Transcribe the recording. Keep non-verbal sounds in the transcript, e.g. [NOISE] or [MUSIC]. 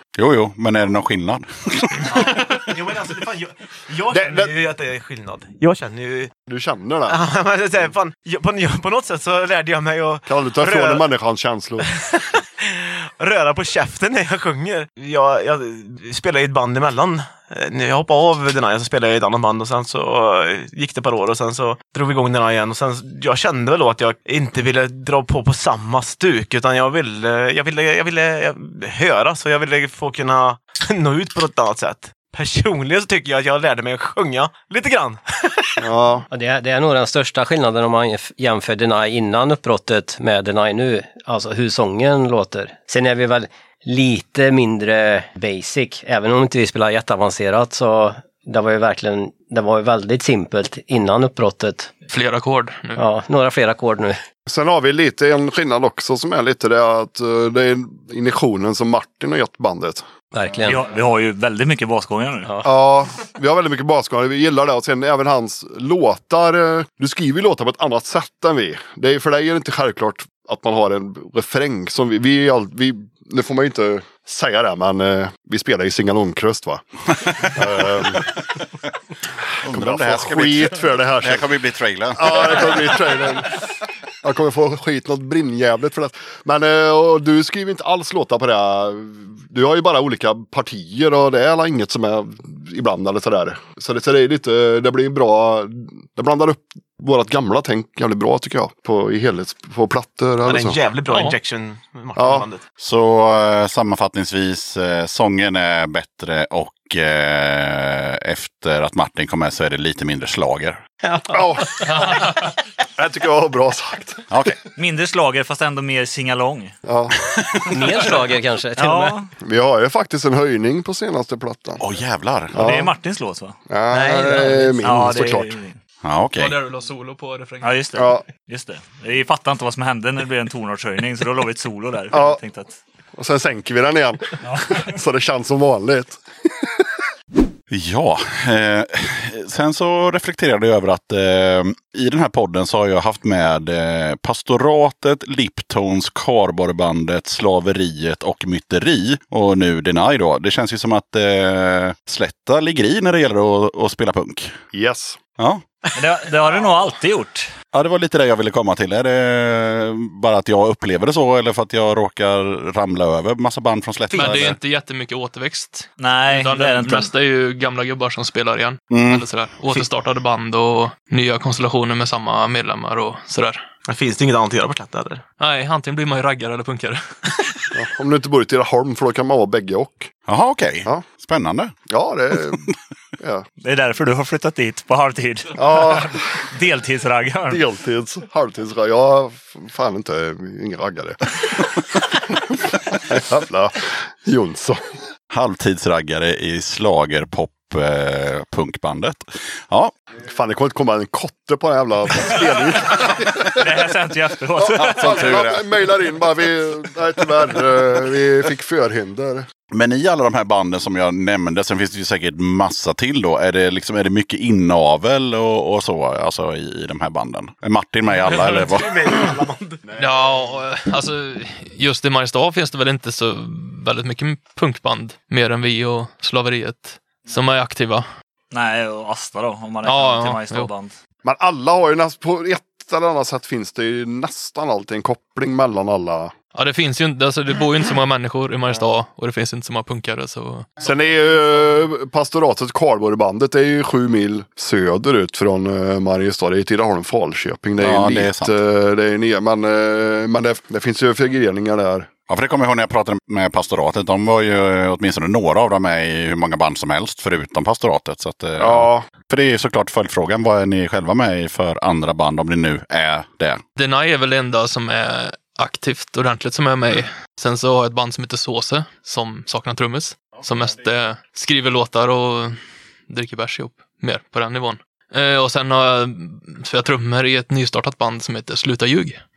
Jo, jo, men är det någon skillnad? Jo, men alltså, det fan, jag, jag Det- känner ju att det är skillnad. Jag känner ju... Du känner det? Ja, men det är så här, fan, jag- på, på något sätt så lärde jag mig att Kan aldrig ta ifrån Röd. en människan känslor. röra på käften när jag sjunger. Jag, jag spelar i ett band emellan. Eh, När jag hoppade av den här så spelade jag i ett annat band och sen så eh, gick det ett par år och sen så drog vi igång den här igen. Och sen, jag kände väl då att jag inte ville dra på på samma stuk utan jag ville, jag ville, jag ville jag, höras och jag ville få kunna [LAUGHS] nå ut på något annat sätt. Personligen så tycker jag att jag lärde mig att sjunga lite grann. [LAUGHS] Ja, Ja, Det är, det är nog den största skillnaden om man jämf- jämför Deny innan uppbrottet med Deny nu. Alltså hur sången låter. Sen är vi väl lite mindre basic. Även om inte vi spelar jätteavancerat så det var ju verkligen, det var ju väldigt simpelt innan uppbrottet. Flera ackord nu. Ja, några fler ackord nu. Sen har vi lite en skillnad också som är lite det att eh, det är injektionen som Martin har gett bandet. Verkligen. Vi, har, vi har ju väldigt mycket basgångar nu. Ja. Ja, vi har väldigt mycket basgångare. Vi gillar det. Och sen även hans låtar. eh, Du skriver ju låtar på ett annat sätt än vi. Det är, för dig är det inte självklart att man har en refräng. Som vi, vi, är all- vi, nu får man ju inte säga det, men eh, vi spelar ju singalongkröst [LAUGHS] va? Ehm, Undrar kommer om det här jag ska få bli... skit för det här Det här sen. kommer ju bli trailern. Ja, det kommer bli trailern. Jag kommer få skit något brinnjävligt för det. Men eh, och du skriver inte alls låtar på det. här. Du har ju bara olika partier och det är alla inget som är ibland eller sådär. Så det, så det är lite, eh, det blir bra. Det blandar upp vårat gamla tänk jävligt bra tycker jag. På, i helhets, på plattor Det eller är en så. jävligt bra Ja. injection, Martin, Ja. i bandet. Så eh, sammanfattningsvis, eh, sången är bättre och eh, efter att Martin kom med så är det lite mindre slager. Ja. Det tycker jag var bra sagt. Okej, Mindre slager fast ändå mer singalong. Ja. [LAUGHS] Mer slager kanske till och med. Ja, Vi har ju faktiskt en höjning på senaste plattan. åh jävlar. och det är Martins låt va? Ja, Nej, det är Eh, min ja, det såklart. Är, Ja, Det okej. var där du la solo på refrängen. ja, just det. Ja. Just det. Vi fattar inte vad som hände när det blev en tonartshöjning så då la vi ett solo där. Ja. Jag tänkte att, Och sen sänker vi den igen. [LAUGHS] Så det känns som vanligt. Ja, eh, sen så reflekterade jag över att eh, i den här podden så har jag haft med eh, Pastoratet, Liptons, Karborbandet, Slaveriet och Myteri. Och nu Deny då. Det känns ju som att eh, Slätta ligger i när det gäller att, att spela punk. Yes. Ja. men det, det har du nog alltid gjort. ja, det var lite det jag ville komma till. Är det bara att jag upplever det så eller för att jag råkar ramla över massa band från Slätta? Men det är eller? inte jättemycket återväxt. Nej, Utan det är det det inte. mesta är ju gamla gubbar som spelar igen. Mm. Eller sådär. Återstartade band och nya konstellationer med samma medlemmar och sådär. Men Finns det inget annat att göra på Slätta eller? Nej, antingen blir man ju raggare eller punkare. Ja, om du inte bor i Tidaholm för då kan man vara bägge och. Jaha, okej. Ja. Spännande. Ja, det är... Ja, Det är därför du har flyttat dit på halvtid. ja [LAUGHS] Deltidsraggaren. deltids, halvtids. Jag är fan inte ingen raggare. [LAUGHS] Jävla Jonsson. Halvtidsraggare i slagerpop eh, punkbandet. Ja, Fan, det kommer inte komma en kotte på den här jävla spelningen. [LAUGHS] Det här sänds ju efteråt. Som tur är. mejlar in bara. Vi, nej, tyvärr. eh, Vi fick förhinder. men i alla de här banden som jag nämnde, sen finns det ju säkert massa till då. Är det, liksom, är det mycket inavel och, och så alltså, i, i de här banden? Är Martin med i alla eller? [LAUGHS] Vad? Ja, eh, alltså just i Mariestad finns det väl inte så väldigt mycket punkband. Mer än vi och Slaveriet. som är aktiva. Nej, och Asta då, om man räknar Ja, till ja, My Store jo. Band. Men alla har ju nästan, på ett eller annat sätt finns det ju nästan alltid en koppling mellan alla. Ja, det finns ju inte, alltså det bor ju inte så många människor i Mariestad och det finns inte så många punkare så... Sen är ju eh, pastoratet Karlborgbandet det är ju sju mil söderut från eh, Mariestad. Det är ju Tidaholm, Falköping. Det är Ja, ju det är lite, sant. eh, det är ju ner, men, eh, men det, det finns ju förgreningar där. Ja, för det kommer jag ihåg när jag pratade med pastoratet. De var ju eh, åtminstone några av dem med i hur många band som helst förutom pastoratet. Så att, eh, Ja, För det är ju såklart följdfrågan. Vad är ni själva med i för andra band om det nu är det? Denai är väl det enda som är aktivt ordentligt som är med i. Sen så har jag ett band som heter Såse som saknar trummis. Som mest eh, skriver låtar och dricker bärs ihop. Mer på den nivån. Eh, och sen har jag spelat trummor i ett nystartat band som heter Sluta ljug.